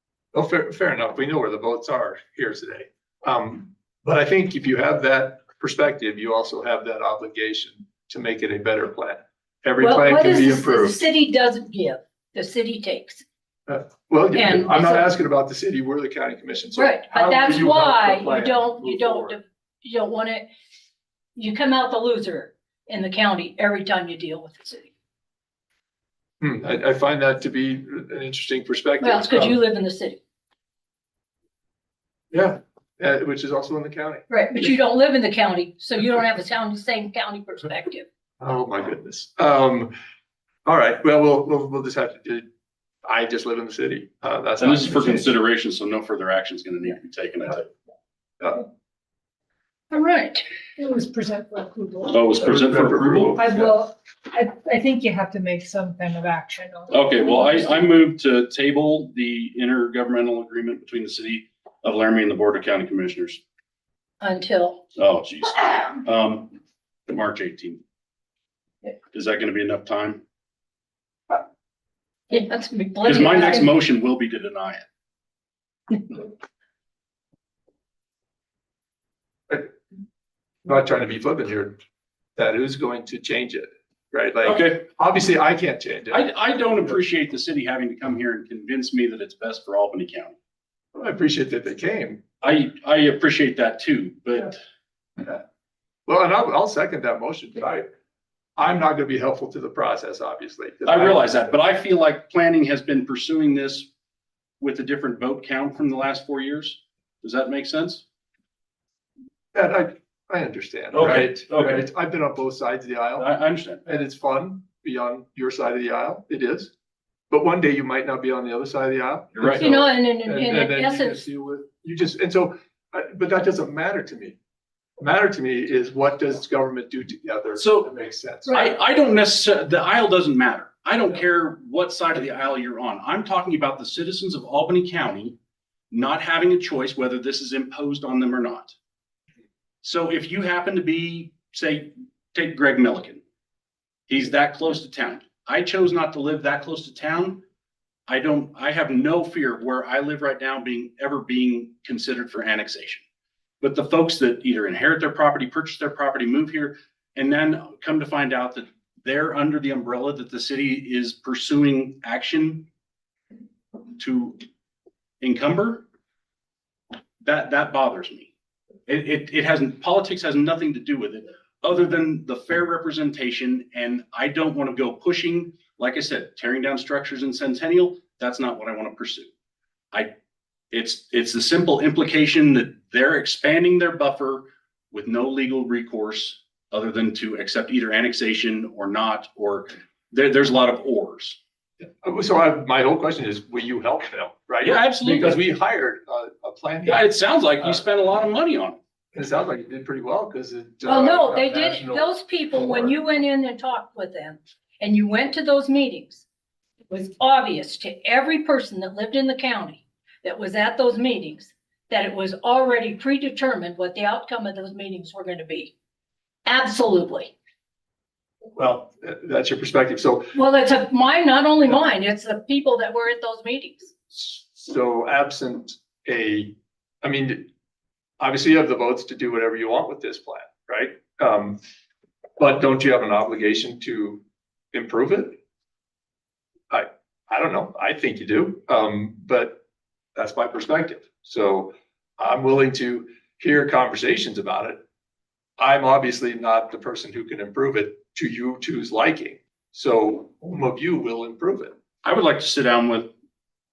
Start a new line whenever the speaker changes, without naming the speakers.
Well, Oh, fair, fair enough. We know where the votes are here today. Um, but I think if you have that perspective, you also have that obligation to make it a better plan. Every
Well,
plan
what
can
is
be
this- The
improved.
city doesn't give, the city takes.
Well,
and
I'm not
so-
asking about the city, we're the county commission. so
Right,
how
but
do
that's
help the
why you
plan
don't, you
move forward?
don't, you don't want to, you come out the loser in the county every time you deal with the city.
Hmm, I, I find that to be an interesting perspective.
Well, it's because you live in the city,
Yeah, uh, which is also in the county.
right, but you don't live in the county, so you don't have the sound, same county perspective.
Oh, my goodness. Um, all right, well, we'll, we'll, we'll just have to do, I just live in the city. Uh, that's.
And
not
this is for
gonna change.
consideration, so no further action is gonna need to be taken. I think.
All right,
It was present for approval.
Oh, it's presented for approval?
I will, I, I think you have to make some kind of action on. it.
Okay, well, I, I move to table the intergovernmental agreement between the city of Laramie and the Board of County Commissioners.
until,
Oh, jeez. Um, to March eighteenth. Is that gonna be enough time?
yeah, that's. gonna be
Because my
plenty of
next
time.
motion will be to deny it.
Not trying to be flippant here, that who's going to change it, right? Like,
Okay,
obviously I can't change it.
I, I don't appreciate the city having to come here and convince me that it's best for Albany County.
I appreciate that they came.
I, I appreciate that too, but
Well, and I'll, I'll second that motion, but I, I'm not gonna be helpful to the process, obviously. 'cause
I realize that, but I feel like planning has been pursuing this with a different vote count from the last four years. Does that make sense?
And I, I understand,
Okay,
right?
okay.
Right? I've been on both sides of the
I,
aisle.
I understand.
and it's fun be on your side of the aisle. It is. But one day you might not be on the other side of the aisle.
You're right.
You know, and,
And,
and, and
and
in
then you just
essence,
deal with, you just, and so, uh, but that doesn't matter to me. Matter to me is what does government do together?
So-
That makes sense.
I, I don't necessarily, the aisle doesn't matter. I don't care what side of the aisle you're on. I'm talking about the citizens of Albany County not having a choice whether this is imposed on them or not. So if you happen to be, say, take Greg Milliken. He's that close to town. I chose not to live that close to town. I don't, I have no fear of where I live right now being, ever being considered for annexation. But the folks that either inherit their property, purchase their property, move here, and then come to find out that they're under the umbrella that the city is pursuing action to encumber. That, that bothers me. It, it, it hasn't, politics has nothing to do with it, other than the fair representation, and I don't want to go pushing, like I said, tearing down structures in Centennial, that's not what I want to pursue. I, it's, it's the simple implication that they're expanding their buffer with no legal recourse other than to accept either annexation or not, or there, there's a lot of ors.
Uh, So I, my whole question is, will you help them, right?
Yeah,
Because
absolutely.
we hired a, a plan.
Yeah, it sounds like you spent a lot of money on it.
It sounds like it did pretty well because it.
well,
uh,
no,
got
they did,
national-
those people, when you went in and talked with them and you went to those meetings, it was obvious to every person that lived in the county that was at those meetings, that it was already predetermined what the outcome of those meetings were gonna be. Absolutely.
Well, uh, that's your perspective. So
Well, it's a, mine, not only mine, it's the people that were at those meetings.
So absent a, I mean, obviously you have the votes to do whatever you want with this plan, right? Um, but don't you have an obligation to improve it? I, I don't know. I think you do. Um, but that's my perspective. So I'm willing to hear conversations about it. I'm obviously not the person who can improve it to you two's liking. So whom of you will improve it?
I would like to sit down with